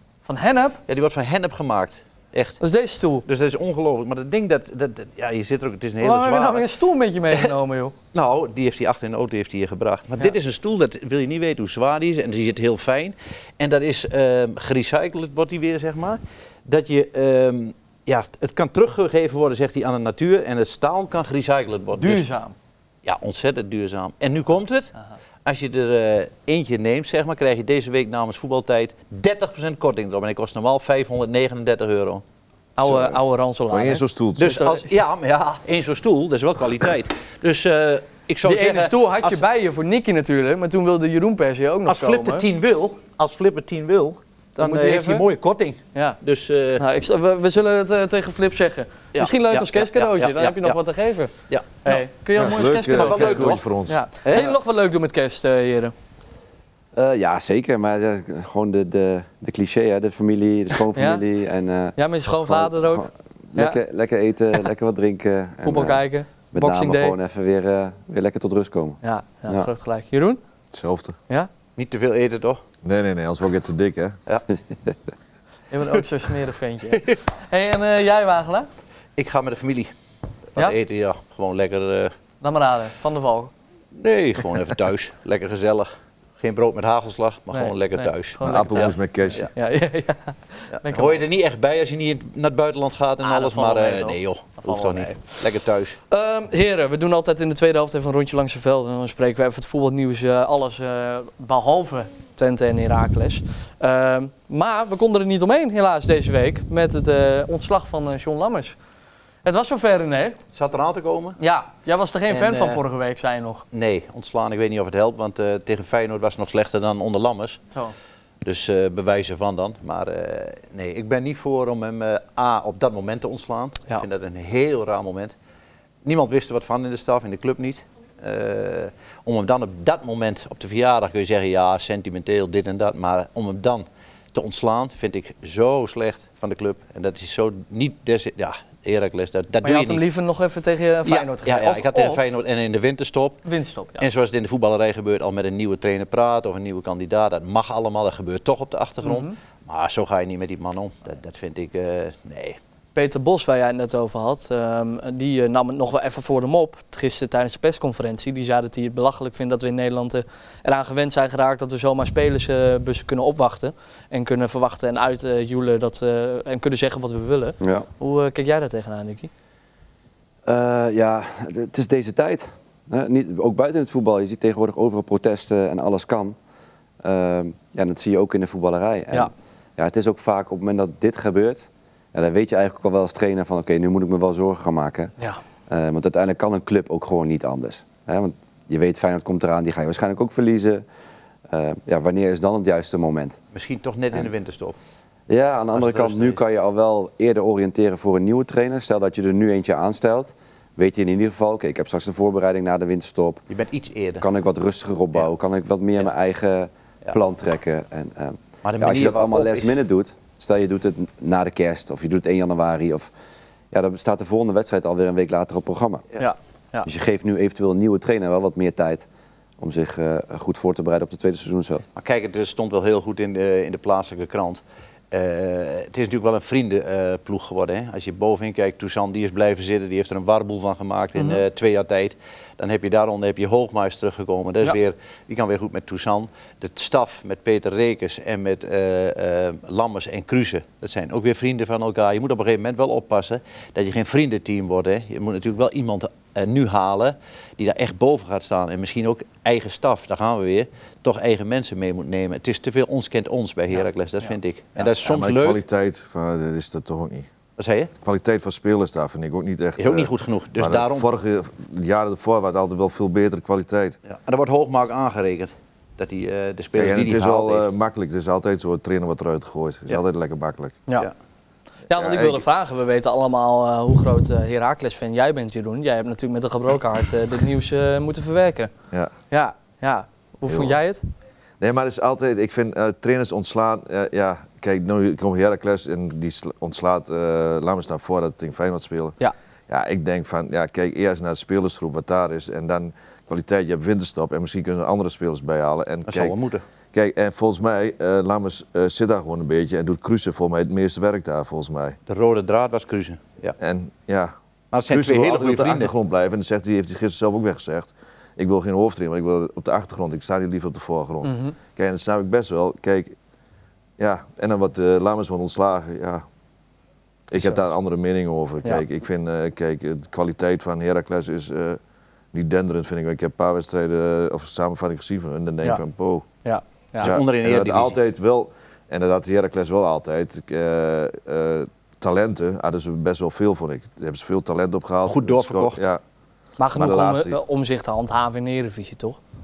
Van Hennep? Ja, die wordt van hennep gemaakt. Echt. Dat is deze stoel. Dus dat is ongelooflijk. Maar dat ding, dat, dat, dat- ja, je zit er ook, het is een hele Waarom heb je nou zware. weer een stoel met je meegenomen, joh? Nou, die heeft hij achter in de auto heeft hij hier gebracht. Maar Ja. dit is een stoel, dat wil je niet weten hoe zwaar die is. En die zit heel fijn. En dat is ehm, gerecycled, wordt die weer, zeg maar. Dat je, ehm, ja, het kan teruggegeven worden, zegt hij, aan de natuur. En het staal kan gerecycled worden. Dus, Duurzaam. ja, ontzettend duurzaam. En nu komt het. Aha. Als je er eh, eentje neemt, zeg maar, krijg je deze week namens voetbaltijd 30% korting erop. En die kost normaal 539 euro. Oude, Zo. oude Gewoon ranselaar. één hè? zo'n stoeltje. Dus Dus, als, ja, maar ja, één zo'n stoel, dat is wel kwaliteit. Dus eh, ik zou Die zeggen... ene stoel had je als- bij je voor Nicky natuurlijk, maar toen wilde Jeroen Persie ook nog Als komen. Flip de 10 wil, als Flip de 10 wil, dan, moet eh, hij heeft hij even? een mooie korting. Ja. Dus eh, Nou, ik, sta- we, we zullen het eh, tegen Flip zeggen. Ja, Misschien leuk ja, als ja, kerstcadeautje, ja, ja, dan heb je nog ja. wat te geven. ja. Hey, kun je Ja, ook dat mooi is een leuk, eh, kerstcadeautje kerstcadeautje kerstcadeautje toch? voor ons. Ja. Kun je nog wat leuk doen met kerst, eh, heren? Eh, ja, zeker. Maar eh, gewoon de, de, de cliché, hè? de familie, de schoonfamilie. En, eh, Ja, met je schoonvader gewoon- ook. gewoon Lekker, lekker eten, lekker wat drinken. Voetbal en, eh, kijken. Met Boxing name Day. gewoon even weer, eh, weer lekker tot rust komen. Ja, ja, Ja. dat is gelijk. Jeroen? Hetzelfde. Ja? Niet te veel eten, toch? Nee, nee, nee, anders word ik weer te dik, hè. Je bent ook zo'n smerig ventje. hè? hey, en eh, jij, Wagelaar? Ik ga met de familie. Wat Ja? eten, ja. Gewoon lekker... eh, Laat maar raden, Van der Valk. nee, gewoon even thuis. Lekker gezellig. Geen brood met hagelslag, maar Nee, gewoon lekker nee, thuis. gewoon Een lekker appelmoes met cash. Ja. Ja, ja, ja. Ja. Lekker Hoor je er niet echt bij als je niet in- naar het buitenland gaat en Ah, dat alles, valt maar wel eh, mee, toch? nee joh, valt hoeft wel toch niet. Lekker thuis. Ehm, heren, we doen altijd in de tweede helft even een rondje langs het veld. En dan spreken we even het voetbalnieuws, eh, alles eh, behalve Twente en Heracles. Ehm, maar we konden er niet omheen helaas deze week met het eh, ontslag van eh, John Lammers. Het was zover, René. Het zat eraan te komen? Ja, jij was er geen En, fan van eh, vorige week, zei je nog. Nee, ontslaan, ik weet niet of het helpt, want eh, tegen Feyenoord was het nog slechter dan onder Lammers. Zo. Dus eh, bewijzen van dan. Maar eh, nee, ik ben niet voor om hem eh, A op dat moment te ontslaan. Ja. Ik vind dat een heel raar moment. Niemand wist er wat van in de staf, in de club niet. Eh, om hem dan op dat moment, op de verjaardag kun je zeggen, ja, sentimenteel, dit en dat. Maar om hem dan te ontslaan, vind ik zo slecht van de club. En dat is zo niet... Des, ja, Heracles, dat, dat Maar doe je je had hem niet. liever nog even tegen eh, Feyenoord ja, ja, gegeven. ja, Of- ik had tegen of Feyenoord en in de winterstop. Winststop, ja. En zoals het in de voetballerij gebeurt, al met een nieuwe trainer praten of een nieuwe kandidaat. Dat mag allemaal, dat gebeurt toch op de achtergrond. Mhm. Maar zo ga je niet met die man om. Dat, dat vind ik, eh, nee. Peter Bos, waar jij het net over had, ehm, die eh, nam het nog wel even voor hem op. Gisteren tijdens de persconferentie. Die zei dat hij het belachelijk vindt dat we in Nederland eh, eraan gewend zijn geraakt dat we zomaar spelersbussen kunnen opwachten. En kunnen verwachten en uitjoelen dat eh, en kunnen zeggen wat we willen. Ja. Hoe eh, kijk jij daar tegenaan, Nicky? Eh, ja, d- het is deze tijd. Hè, niet, ook buiten het voetbal. Je ziet tegenwoordig overal protesten en alles kan. Ehm, ja, en dat zie je ook in de voetballerij. En, Ja. ja, het is ook vaak op het moment dat dit gebeurt, ja, dan weet je eigenlijk ook al wel als trainer van oké, nu moet ik me wel zorgen gaan maken. Ja. Eh, Eh, want uiteindelijk kan een club ook gewoon niet anders. Hè? Want je weet, Feyenoord komt eraan, die ga je waarschijnlijk ook verliezen. Eh, ja, wanneer is dan het juiste moment? Misschien toch net in de winterstop. Ja, aan de andere het kant, rustig nu is. kan je al wel eerder oriënteren voor een nieuwe trainer. Stel dat je er nu eentje aanstelt, weet je in ieder geval, oké, ik heb straks een voorbereiding na de winterstop. Je bent iets eerder. Kan ik wat rustiger opbouwen? Kan ik wat meer mijn eigen Ja. plan trekken? En, Maar ehm, de ja, als manier je dat allemaal waarop last is- minute doet, stel je doet het na de kerst of je doet het 1 januari of ja, dan staat de volgende wedstrijd alweer een week later op het programma. Ja. Ja. Dus je geeft nu eventueel een nieuwe trainer wel wat meer tijd om zich eh, goed voor te bereiden op de tweede seizoenshelft. Maar kijk, het stond wel heel goed in de, in de plaatselijke krant. Eh, het is natuurlijk wel een vriendenploeg geworden. Hè? Als je bovenin kijkt, Toussaint die is blijven zitten. Die heeft er een warboel van gemaakt in eh, twee jaar tijd. Dan heb je daaronder heb je Hoogmuis teruggekomen. Dat is Ja. weer, die kan weer goed met Toussaint. De staf met Peter Rekers en met eh, eh, Lammers en Kruse. Dat zijn ook weer vrienden van elkaar. Je moet op een gegeven moment wel oppassen dat je geen vriendenteam wordt. Hè? Je moet natuurlijk wel iemand eh, nu halen die daar echt boven gaat staan. En misschien ook eigen staf, daar gaan we weer, toch eigen mensen mee moet nemen. Het is te veel ons kent ons bij Heracles, dat vind ik. En dat is Ja, soms maar de leuk. kwaliteit van, eh, dat is dat toch ook niet. Wat zei je? De kwaliteit van spelers daar vind ik ook niet echt... Is ook eh, niet goed genoeg. Dus maar de daarom... vorige jaren ervoor waren het altijd wel veel betere kwaliteit. Ja. En daar wordt Hoogmaak aangerekend. Dat hij eh, de spelers Kijk, die en het die is gehaald wel eh, heeft. makkelijk. Het is altijd zo, het trainer wordt eruit gegooid. Het is Ja. altijd lekker makkelijk. Ja. Ja. Ja. want Ja, ik wilde ik- vragen, we weten allemaal eh, hoe groot eh Heracles-fan jij bent, Jeroen. Jij hebt natuurlijk met een gebroken hart eh, dit nieuws eh, moeten verwerken. Ja. Ja, ja. Hoe Heel. vond jij het? Nee, maar het is altijd, ik vind eh, trainers ontslaan. eh, ja, kijk, nu komt Heracles en die sla- ontslaat, eh laat me staan voor dat het tegen Feyenoord spelen. Ja. Ja, ik denk van, ja, kijk eerst naar de spelersgroep wat daar is en dan kwaliteit. Je hebt winterstop en misschien kunnen er andere spelers bijhalen. En Dat zal kijk, wel moeten. kijk, en volgens mij, eh Lammers eh, zit daar gewoon een beetje en doet Cruze voor mij het meeste werk daar volgens mij. De rode draad was Cruzen. Ja. En ja, Maar het zijn twee Cruze wil Nou, hele goede altijd op de vrienden. achtergrond blijven. En dat zegt, hij, heeft hij gisteren zelf ook weggezegd. Ik wil geen hoofdtrainer, maar ik wil op de achtergrond. Ik sta niet liever op de voorgrond. Mhm. Kijk, en dat snap ik best wel. Kijk, ja, en dan wat eh Lammers van ontslagen, ja. Ik heb daar een andere mening over. Ja. Kijk, ik vind, eh, kijk, eh, de kwaliteit van Heracles is eh, niet denderend, vind ik. Ik heb een paar wedstrijden eh, of samenvatting gezien van hun, dan denk ik Ja. van, po. Dus Ja. Ja. Ja. onderin de en dat had Eredivisie. altijd wel, en dat had Heracles wel altijd. eh, eh, talenten hadden ze best wel veel, vond ik. Daar hebben ze veel talent opgehaald. Goed doorverkocht. Ja, Maar genoeg de om, laatste- eh, om zich te handhaven in de Eredivisie, toch?